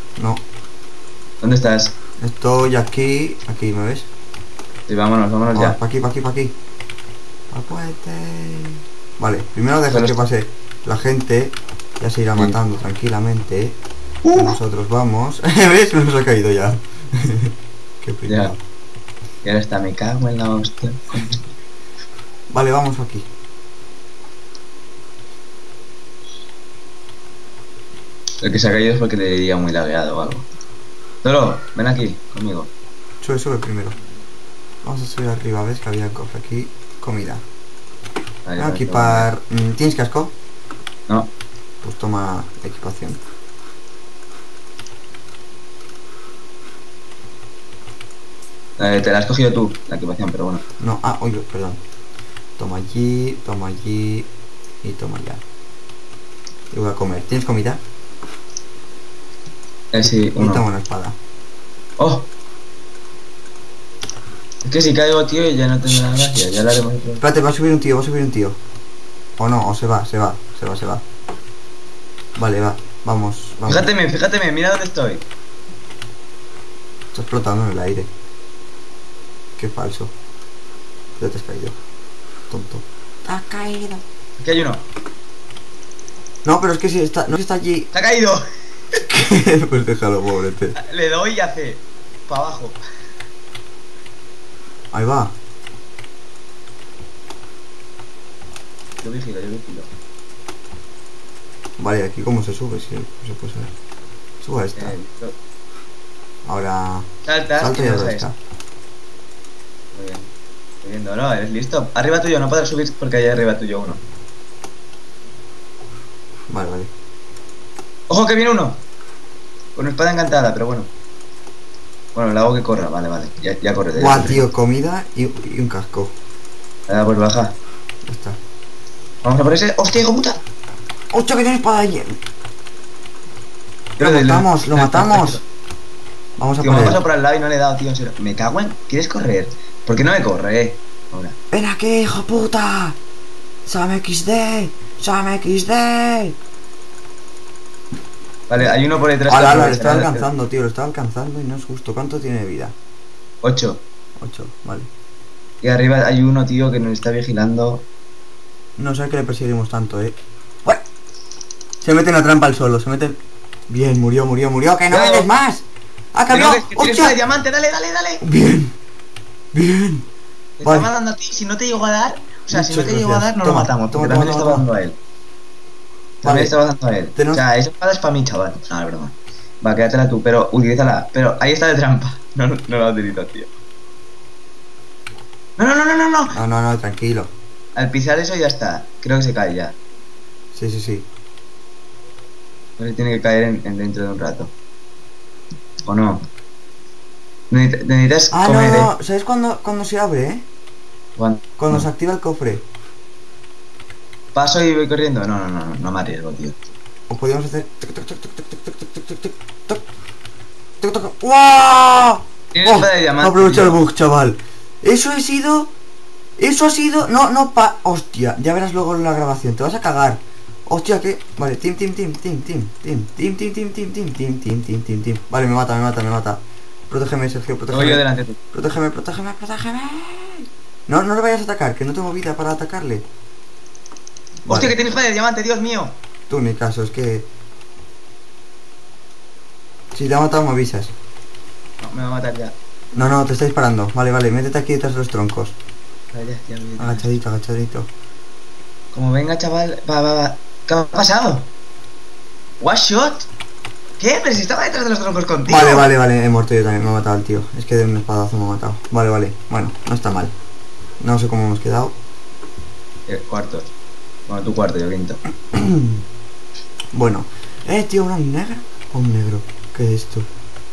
No. ¿Dónde estás? Estoy aquí. Aquí, ¿me ves? Sí, vámonos, vámonos ya. para aquí, para aquí, para aquí. Al puente. Vale, primero deja que pase la gente. Ya se irá Sí. matando tranquilamente. Uh. Nosotros vamos. ¿Ves? Nos ha caído ya. Qué pringado. Y ahora está, me cago en la hostia. Vale, vamos aquí. El que se ha caído es porque le diría muy lagueado o algo. Toro, ven aquí, conmigo. Sube, sube primero. Vamos a subir arriba, ¿ves? Que había cofre aquí. Comida. Vale, a equipar... mm, ¿Tienes casco? No, Pues toma equipación. eh, te la has cogido tú, la equipación, pero bueno. No, ah, oye, perdón. Toma allí, toma allí y toma allá. Y voy a comer. ¿Tienes comida? Eh, sí, Y toma uno. una espada. ¡Oh! Es que si caigo, tío, ya no tendrá gracia, ya lo haremos. Espérate, va a subir un tío, va a subir un tío. O no, o se va, se va, se va, se va. Vale, va, vamos, vamos. Fíjateme, fíjateme, mira dónde estoy. Está explotando en el aire. Qué falso. Ya te has caído. Tonto. Te has caído. Aquí hay uno. No, pero es que si está, no si está allí. ¡Se ha caído! pues déjalo, pobrete. Le doy y hace. para abajo. Ahí va. Yo vigilo, yo vigilo. Vale, aquí cómo se sube, si se puede saber. Suba esta. Eh. Ahora. Salta, Salta y ahora esta. Muy bien. Estoy viendo, ¿no? ¿Eres listo? Arriba tuyo, no podrás subir porque hay arriba tuyo uno. Vale, vale. ¡Ojo que viene uno! Con espada encantada, pero bueno. Bueno, le hago que corra, vale, vale. Ya, ya corre. Guau, tío, comida y, y un casco. Ah, pues baja. Ya está. Vamos a por ese. ¡Hostia, hijo puta! ¡Hostia, que tiene espada! Yo Lo matamos, lo le- matamos. Vamos a Tío, me por él. por al lado y no le he dado, tío, en serio. Me cago en... ¿Quieres correr? ¿Por qué no me corre, eh? Ahora. ¡Ven aquí, hijo puta! ¡Sam XD! ¡Sam XD! Vale, hay uno por detrás. Ahora, lo está alcanzando, tío, lo está alcanzando y no es justo. ¿Cuánto tiene de vida? Ocho. 8, vale. Y arriba hay uno, tío, que nos está vigilando. No sé que le perseguimos tanto, eh. Se mete en la trampa al solo, se mete. Bien, murió, murió, murió. ¡Que no me des más! ¡Ha Que cambiado! una de ¡Hostia! diamante, dale, dale, dale. Bien, bien. Te Vale. estaba dando a ti, si no te llego a dar, o sea, si no Muchas te llego a gracias. dar, no Toma, lo matamos, toma, porque también toma, estaba toma. dando a él. También dando a él. Tenemos- O sea, esa espada es para mí, chaval. No, es broma. Va, quédatela tú, pero utilízala. Pero ahí está de trampa. No, no, no la utilizo, tío. No, no, no, no, no, no. No, no, no, tranquilo. Al pisar eso ya está. Creo que se cae ya. Sí, sí, sí. Se tiene que caer en, en dentro de un rato. ¿O no? Necesita- Necesitas Ah, no, comer, no, eh. ¿sabes cuándo, cuándo se abre, eh? Cuando, Cuando se activa el cofre. Paso y voy corriendo. No, no, no, no, me arriesgo, tío. O podríamos hacer. ¡Wow! Diamante, aprovecha el bug, chaval. Eso ha sido. Eso ha sido. No, no, pa. Hostia, ya verás luego la grabación. Te vas a cagar. Hostia, que. Vale, team, team, team, team, team, team, team, team, team, team, team, team, team, team, team, team. Vale, me mata, me mata, me mata. Protégeme, Sergio, protégeme. Protégeme, protégeme, protégeme. No, no le vayas a atacar, que no tengo vida para atacarle. Hostia, que Vale, tienes espada de diamante, Dios mío. tú ni caso, es que. Si te ha matado, me avisas. No, me va a matar ya. No, no, te está disparando. Vale, vale, métete aquí detrás de los troncos. Vale, ya, ya, ya. Agachadito, agachadito. Como venga, chaval. Va, va, va. ¿Qué ha pasado? What shot? ¿Qué? Pero si estaba detrás de los troncos contigo. Vale, vale, vale, he muerto yo también, me ha matado el tío. Es que de un espadazo me ha matado. Vale, vale, bueno, no está mal. No sé cómo hemos quedado. Eh, cuartos. Bueno, tu cuarto, yo quinto. Bueno, eh, tío, una negra o un negro. ¿Qué es esto?